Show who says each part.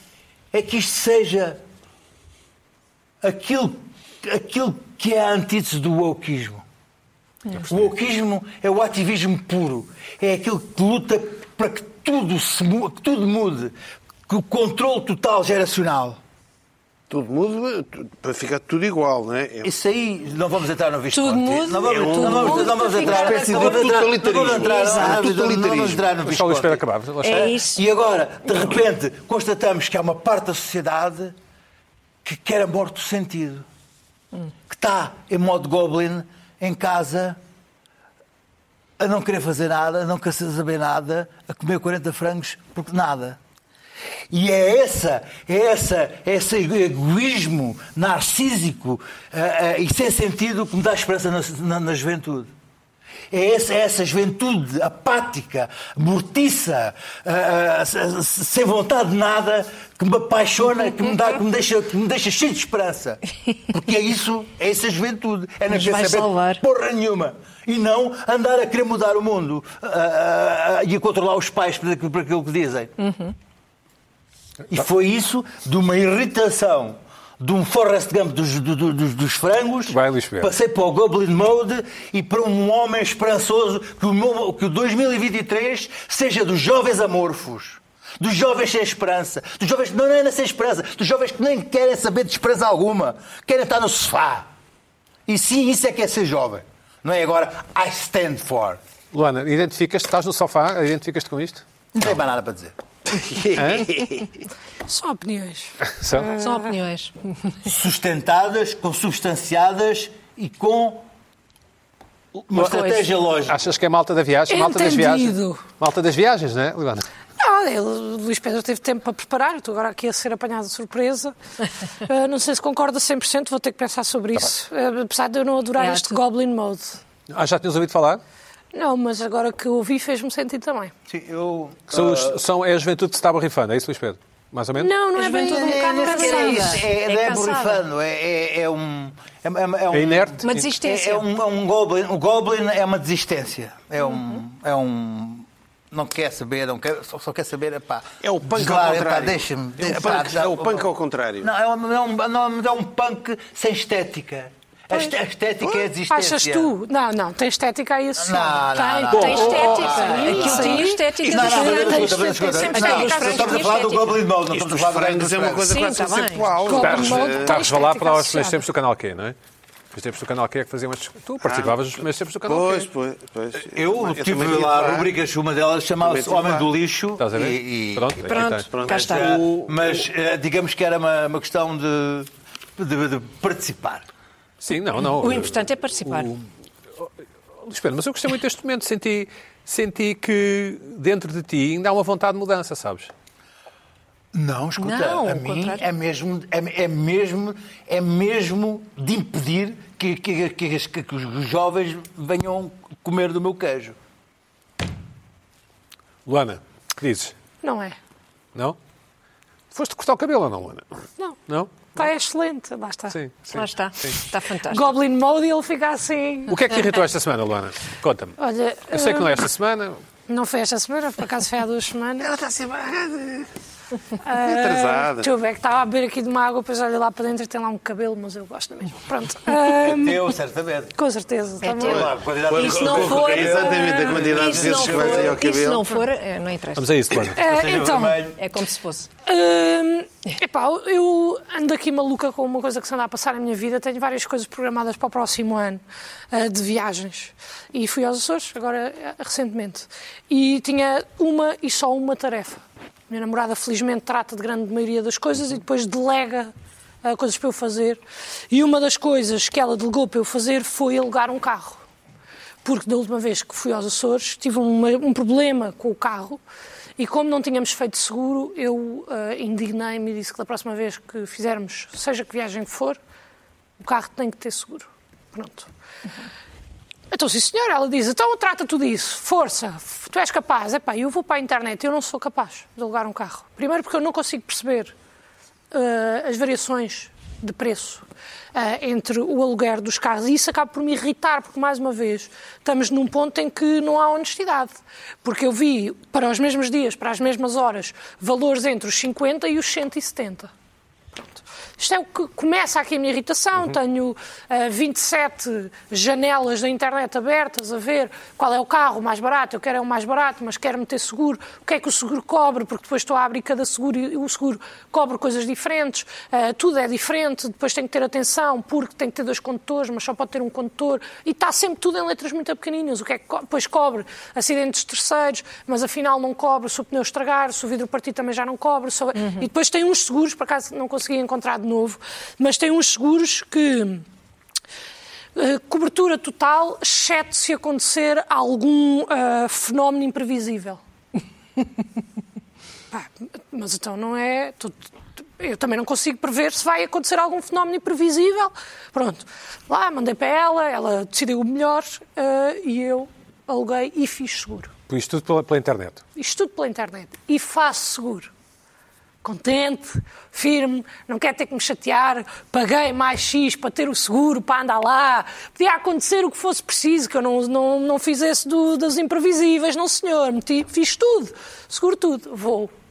Speaker 1: é que isto seja aquilo, aquilo que é a antítese do wokeismo. O wokeismo é o ativismo puro. É aquilo que luta para que tudo, se, mu- que tudo mude. Que o controle total geracional.
Speaker 2: Tudo muda tu- para ficar tudo igual, não é? É-
Speaker 1: Isso aí, não vamos entrar no Visconde.
Speaker 3: Tudo é muda,
Speaker 1: não vamos,
Speaker 3: tudo
Speaker 1: não vamos-
Speaker 3: muda,
Speaker 1: não vamos
Speaker 3: fica
Speaker 1: entrar.
Speaker 3: uma espécie de
Speaker 1: não vamos entrar-
Speaker 2: totalitarismo.
Speaker 1: Não vamos entrar,
Speaker 2: Exato.
Speaker 1: não vamos- não
Speaker 2: Totalitarismo.
Speaker 1: vamos entrar no
Speaker 4: Mas só o Luís Pedro
Speaker 1: Visconde.
Speaker 4: acabava. lá está.
Speaker 3: É isso.
Speaker 1: E agora, de repente, constatamos que há uma parte da sociedade que quer a morte do sentido,
Speaker 3: Hum.
Speaker 1: que está em modo goblin, em casa, a não querer fazer nada, a não querer saber nada, a comer 40 frangos porque nada. E é essa, é essa, é esse egoísmo narcísico eh, eh, e sem sentido que me dá esperança na, na- na juventude. É essa, é essa juventude apática, mortiça, eh, eh, se- se- sem vontade de nada, que me apaixona, que me, dá, que me, deixa, que me deixa cheio de esperança. Porque é isso, é essa juventude. É não
Speaker 3: Mas
Speaker 1: querer
Speaker 3: vai
Speaker 1: saber
Speaker 3: salvar.
Speaker 1: porra nenhuma. E não andar a querer mudar o mundo ah, ah, ah, e a controlar os pais por aquilo, por aquilo que dizem. E foi isso de uma irritação de um Forrest Gump dos, do- do- dos, dos frangos.
Speaker 4: Vai, Luís Pedro.
Speaker 1: passei para o Goblin Mode e para um homem esperançoso que o, meu- que o 2023 seja dos jovens amorfos. Dos jovens sem esperança, dos jovens que não não é sem esperança, dos jovens que nem querem saber de esperança alguma, querem estar no sofá. E sim, isso é que é ser jovem. Não é agora I stand for.
Speaker 4: Luana, identificas-te? Estás no sofá? Identificas-te com isto?
Speaker 1: Não tem mais nada para dizer.
Speaker 5: São opiniões.
Speaker 4: São?
Speaker 1: Ah.
Speaker 3: São opiniões.
Speaker 1: Sustentadas, consubstanciadas e com uma estratégia lógica.
Speaker 4: Achas que é malta da viagem? Malta das viagens.
Speaker 5: Entendido.
Speaker 4: Malta das viagens, não é, Luana?
Speaker 5: Não, ele- o Luís Pedro teve tempo para preparar, eu estou agora aqui a ser apanhado de surpresa. Ah, não sei se concorda 100%, vou ter que pensar sobre isso. Ah, apesar de eu não adorar
Speaker 3: É,
Speaker 5: este
Speaker 3: tu-
Speaker 5: Goblin Mode.
Speaker 4: Ah, já tinhas ouvido falar?
Speaker 5: Não, mas agora que ouvi fez-me sentido também.
Speaker 1: Sim, eu.
Speaker 4: Que são,
Speaker 1: Ah.
Speaker 4: os- são- é a juventude que se está borrifando, é isso, Luís Pedro? Mais ou menos?
Speaker 5: Não, não é bem
Speaker 3: Juventude
Speaker 5: todo um
Speaker 3: é
Speaker 5: bocado
Speaker 3: nesse que era
Speaker 5: cansada.
Speaker 3: isso.
Speaker 1: É,
Speaker 3: É
Speaker 1: é,
Speaker 3: cansada.
Speaker 1: borrifando, é, é, é um. É, é- é um
Speaker 4: É inerte?
Speaker 3: Uma
Speaker 1: É,
Speaker 3: desistência.
Speaker 1: é um, é um goblin. O goblin é uma desistência. É
Speaker 5: Uhum.
Speaker 1: um. É um não quer saber, não quer, só, só quer saber. Epá,
Speaker 2: É o punk
Speaker 1: deslar,
Speaker 2: ao
Speaker 1: epá,
Speaker 2: contrário.
Speaker 1: Deixa-me.
Speaker 2: É o
Speaker 1: epá,
Speaker 2: punk-
Speaker 1: já-
Speaker 2: é o punk ao contrário.
Speaker 1: Não, é um, é um, não, é um punk sem estética. A este- a estética é a desistência.
Speaker 5: Achas tu? Não, não, tem estética aí associada.
Speaker 1: Não,
Speaker 5: Tem,
Speaker 1: não, não.
Speaker 5: tem
Speaker 3: Tem estética.
Speaker 5: estética.
Speaker 3: Aquilo
Speaker 5: Isso
Speaker 3: tem
Speaker 5: aí.
Speaker 3: estética.
Speaker 1: Não,
Speaker 3: dos
Speaker 1: não,
Speaker 3: frangos.
Speaker 1: mas escuta, mas
Speaker 3: Tem
Speaker 1: escuta.
Speaker 3: sempre
Speaker 1: Não,
Speaker 3: aqueles frangos
Speaker 1: Estamos a
Speaker 3: com
Speaker 1: falar do
Speaker 3: estética.
Speaker 1: Goblin Mode, não
Speaker 2: Isto
Speaker 1: estamos a
Speaker 2: dos
Speaker 1: falar do
Speaker 2: frangos
Speaker 1: Goblin
Speaker 2: é uma
Speaker 1: Mode.
Speaker 2: coisa
Speaker 3: Sim,
Speaker 2: quase
Speaker 3: tá bem.
Speaker 2: conceptual.
Speaker 5: Como
Speaker 2: Tá.
Speaker 4: Estás,
Speaker 5: Não,
Speaker 4: eh, estás
Speaker 5: não
Speaker 4: a falar
Speaker 5: estética
Speaker 4: para os
Speaker 5: associada.
Speaker 4: primeiros tempos do Canal Q, não é? Os tempos do Canal Q é que faziam estes... Tu participavas dos primeiros tempos do Canal
Speaker 2: Pois,
Speaker 5: é?
Speaker 4: Q.
Speaker 2: pois, pois.
Speaker 1: Eu
Speaker 2: também
Speaker 1: tive
Speaker 2: tive
Speaker 1: lá rubricas, uma delas chamava-se
Speaker 2: Também tive
Speaker 1: Homem
Speaker 2: lá.
Speaker 1: do Lixo.
Speaker 4: Estás a ver?
Speaker 1: e- e-
Speaker 4: Então, Pronto, aqui
Speaker 3: Pronto,
Speaker 4: tens.
Speaker 3: cá está.
Speaker 1: Ah, Mas eh, digamos que era uma, uma questão de, de- de participar.
Speaker 4: Sim, não, não.
Speaker 3: O importante é participar.
Speaker 4: Luís Pedro, mas eu gostei muito deste momento. Senti, senti que dentro de ti ainda há uma vontade de mudança, sabes?
Speaker 1: Não, escuta,
Speaker 3: Não,
Speaker 1: a
Speaker 3: ao
Speaker 1: mim
Speaker 3: contrário.
Speaker 1: é mesmo, é, é mesmo, é mesmo de impedir que, que- que- que- que os jovens venham comer do meu queijo.
Speaker 4: Luana, que dizes?
Speaker 5: Não é.
Speaker 4: Não? Foste cortar o cabelo ou não, Luana?
Speaker 5: Não.
Speaker 4: Não?
Speaker 5: Está excelente. Lá está.
Speaker 4: Sim, sim.
Speaker 3: Lá está. Está fantástico.
Speaker 5: Goblin Mode e ele fica assim.
Speaker 4: O que é que te irritou esta semana, Luana? Conta-me.
Speaker 5: Olha,
Speaker 4: Eu sei que não é
Speaker 5: eh,
Speaker 4: esta semana.
Speaker 5: não foi esta semana, por acaso foi há duas semanas.
Speaker 2: Ela está sempre atrasada.
Speaker 5: Deixa eu ver, que estava a beber aqui de uma água, depois olho lá para dentro e tem lá um cabelo, mas eu gosto mesmo. Pronto. Ah,
Speaker 1: Eu, certamente.
Speaker 5: com certeza. está bom.
Speaker 3: teu.
Speaker 1: Claro, quantidade de-
Speaker 3: Isso não for.
Speaker 2: Exatamente, a quantidade de
Speaker 3: isso
Speaker 2: vezes
Speaker 3: não
Speaker 2: que vais aí ao
Speaker 3: for- Isso
Speaker 2: cabelo.
Speaker 3: não for, eh, não interessa.
Speaker 4: Vamos a isso, Luana.
Speaker 5: Ah,
Speaker 1: Seja
Speaker 5: então,
Speaker 1: vermelho.
Speaker 3: É como se fosse.
Speaker 5: Hum, epá, eu ando aqui maluca com uma coisa que se anda a passar na minha vida. Tenho várias coisas programadas para o próximo ano ah, de viagens. E fui aos Açores, agora ah, recentemente. E tinha uma e só uma tarefa. Minha namorada, felizmente, trata de grande maioria das coisas e depois delega ah, coisas para eu fazer. E uma das coisas que ela delegou para eu fazer foi alugar um carro. Porque da última vez que fui aos Açores tive uma- um problema com o carro e como não tínhamos feito seguro, eu ah, indignei-me e disse que da próxima vez que fizermos, seja que viagem que for, o carro tem que ter seguro. Pronto. Então, sim, senhora, ela diz, então trata tudo isso, força, f- tu és capaz. Epá, eu vou para a internet, eu não sou capaz de alugar um carro. Primeiro porque eu não consigo perceber eh, as variações de preço eh, entre o aluguer dos carros. E isso acaba por me irritar, porque, mais uma vez, estamos num ponto em que não há honestidade. Porque eu vi, para os mesmos dias, para as mesmas horas, valores entre os 50 e os 170. Pronto. Isto é o que começa aqui a minha irritação. Tenho ah, 27 janelas da internet abertas a ver qual é o carro mais barato. Eu quero é o mais barato, mas quero meter seguro. O que é que o seguro cobre? Porque depois estou a abrir cada seguro e o seguro cobre coisas diferentes. Ah, tudo é diferente. Depois tenho que ter atenção porque tem que ter dois condutores, mas só pode ter um condutor. E está sempre tudo em letras muito pequeninas. O que é que co- depois cobre? Acidentes terceiros, mas afinal não cobre. Se o pneu estragar, se o vidro partir também já não cobre. se- E depois tem uns seguros, por acaso não consegui encontrar de novo, mas tem uns seguros que. eh, Cobertura total, exceto se acontecer algum ah, fenómeno imprevisível. Pá, mas então não é. tu- tu- Eu também não consigo prever se vai acontecer algum fenómeno imprevisível. Pronto, lá mandei para ela, ela decidiu o melhor eh, e eu aluguei e fiz seguro.
Speaker 4: Por isto tudo pela, pela internet.
Speaker 5: Isto tudo pela internet. E faço seguro. Contente, firme, não quero ter que me chatear. Paguei mais X para ter o seguro, para andar lá. Podia acontecer o que fosse preciso, que eu não, não, não fizesse do, dos imprevisíveis, não senhor. Meti, fiz tudo, seguro tudo. Vou